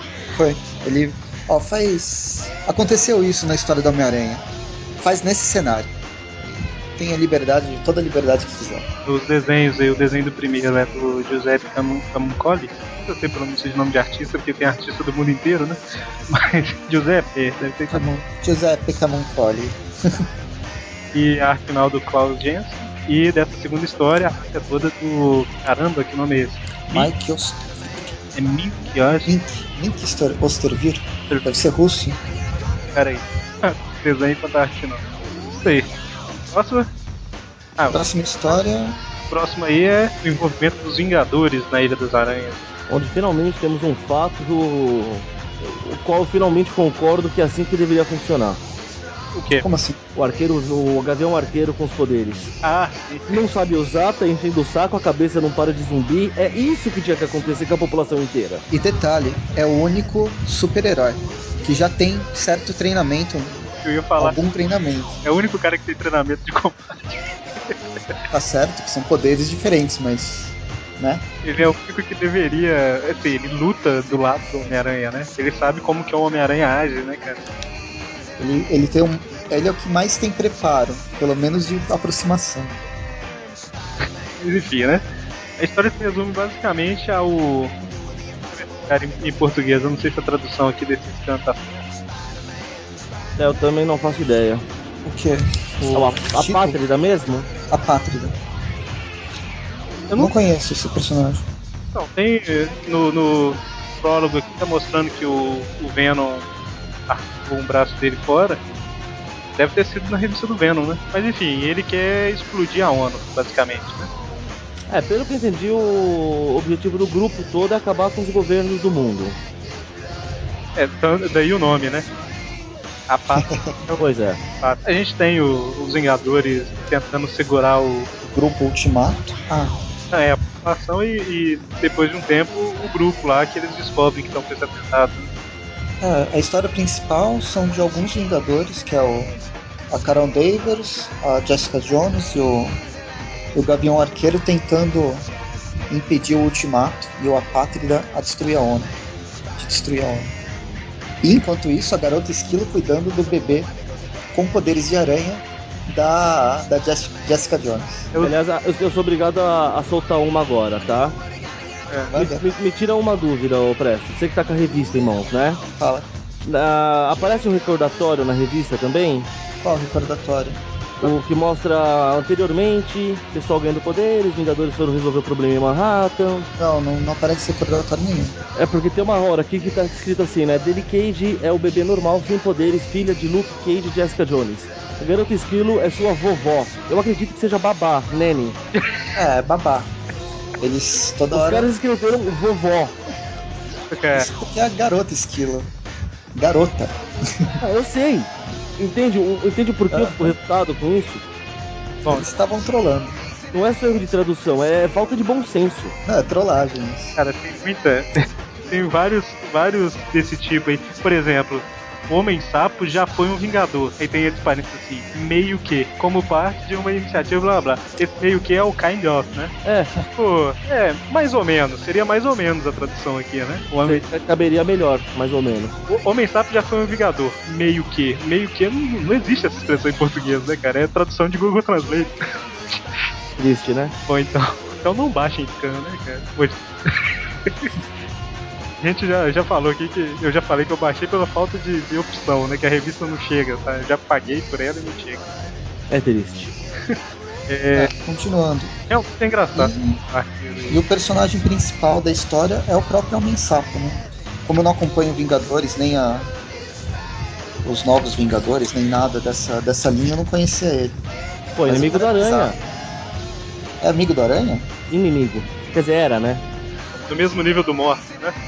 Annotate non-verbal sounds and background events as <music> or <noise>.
Foi. Ele, ó, faz. Aconteceu isso na história do Homem-Aranha. Faz nesse cenário. Tem a liberdade, toda a liberdade que quiser. os desenhos aí, o desenho do primeiro é do Giuseppe Camu- Camuncoli. Nunca sei pronúncia de nome de artista, porque tem artista do mundo inteiro, né? <laughs> Mas Giuseppe, deve ter Camun. Giuseppe Camuncoli. E a arte final do Klaus Jensen. E dessa segunda história, a arte é toda do. Caramba, que nome é esse? Mike Ost... É Mink, eu acho. Link, Link Oster- Ostervir? Deve ser russo. Pera aí. <laughs> desenho quanto a arte final. Isso aí. Próxima? Ah, Próxima história. a próxima aí é o envolvimento dos Vingadores na Ilha das Aranhas. Onde finalmente temos um fato do. O qual eu finalmente concordo que é assim que deveria funcionar. O É. quê? Como assim? O arqueiro, o gavião arqueiro com os poderes. Ah, sim. Não sabe usar, tá enchendo o saco, a cabeça não para de zumbi. É isso que tinha que acontecer com a população inteira. E detalhe, é o único super-herói que já tem certo treinamento, Eu ia falar. algum treinamento. É o único cara que tem treinamento de combate. Tá certo que são poderes diferentes, mas. Né? Ele é o único que deveria. Assim, ele luta do lado do Homem-Aranha, né? Ele sabe como que o Homem-Aranha age, né, cara? Ele, ele tem um. Ele é o que mais tem preparo, pelo menos de aproximação. Mas enfim, né? A história se resume basicamente ao. Cara, em- em português, eu não sei se a tradução aqui desse scan tá certa. É, eu também não faço ideia. O quê? É O uma- a título? pátria da mesmo? Apátrida. Eu não... não conheço esse personagem. Então, tem no, no prólogo aqui, tá mostrando que o, o Venom arrancou um braço dele fora. Deve ter sido na revista do Venom, né? Mas enfim, ele quer explodir a ONU, basicamente, né? É, pelo que eu entendi, o objetivo do grupo todo é acabar com os governos do mundo. É, então, daí o nome, né? A pata. pois é. A gente tem o, os Vingadores tentando segurar o. o grupo Ultimato? Ah. É, a população e, e, depois de um tempo o grupo lá que eles descobrem que estão sendo atentados. É, a história principal são de alguns Vingadores, que é o. A Carol Davis, a Jessica Jones e o o Gavião Arqueiro tentando impedir o Ultimato e o Apátrida a destruir a ONU. De destruir a ONU. E enquanto isso, a garota esquilo cuidando do bebê com poderes de aranha da, da Jessica Jones. Eu, aliás, eu sou obrigado a, a soltar uma agora, tá? É. Me, me, me, tira uma dúvida, ô Presto. Você que tá com a revista em mãos, né? Fala. Ah, aparece um recordatório na revista também? Qual recordatório? o que mostra anteriormente pessoal ganhando poderes, Vingadores foram resolver o problema em Manhattan. Não, não, não aparece recordatório nenhum. É porque tem uma hora aqui que tá escrito assim, né? David Cage é o bebê normal sem poderes, filha de Luke Cage e Jessica Jones. A garota esquilo é sua vovó. Eu acredito que seja babá, Nene. É, babá. Eles toda Os hora. Os caras escreveram vovó. Isso porque é a garota esquilo. Garota. Ah, eu sei entende, entende por que ah. eu fico resultado com isso? Bom, eles estavam trolando. Não é só erro de tradução, é falta de bom senso. Não, é trollagem. Cara, tem muita. <laughs> tem vários, vários desse tipo aí. Por exemplo, Homem Sapo já foi um Vingador. Aí tem esse parênteses assim, meio que, como parte de uma iniciativa, blá blá. Esse meio que é o kind of, né? É. Pô, é, mais ou menos. Seria mais ou menos a tradução aqui, né? O homem... Caberia melhor, mais ou menos. O Homem Sapo já foi um Vingador. Meio que. Meio que não, não existe essa expressão em português, né, cara? É tradução de Google Translate. Triste, né? Ou então. Então não baixem scan, né, cara? Hoje... <laughs> A gente já, já falou aqui que eu já falei que eu baixei pela falta de, de opção, né? Que a revista não chega, tá? Eu já paguei por ela e não chega. É triste. é... Uhum. é... continuando. É, é engraçado. E... e... o personagem principal da história é o próprio Homem Sapo, né? Como eu não acompanho Vingadores, nem a... os novos Vingadores, nem nada dessa, dessa linha, eu não conhecia ele. Pô, Mas inimigo da aranha. Sabe. É amigo da aranha? Inimigo. Quer dizer, era, né? Do mesmo nível do Morte, né? <laughs>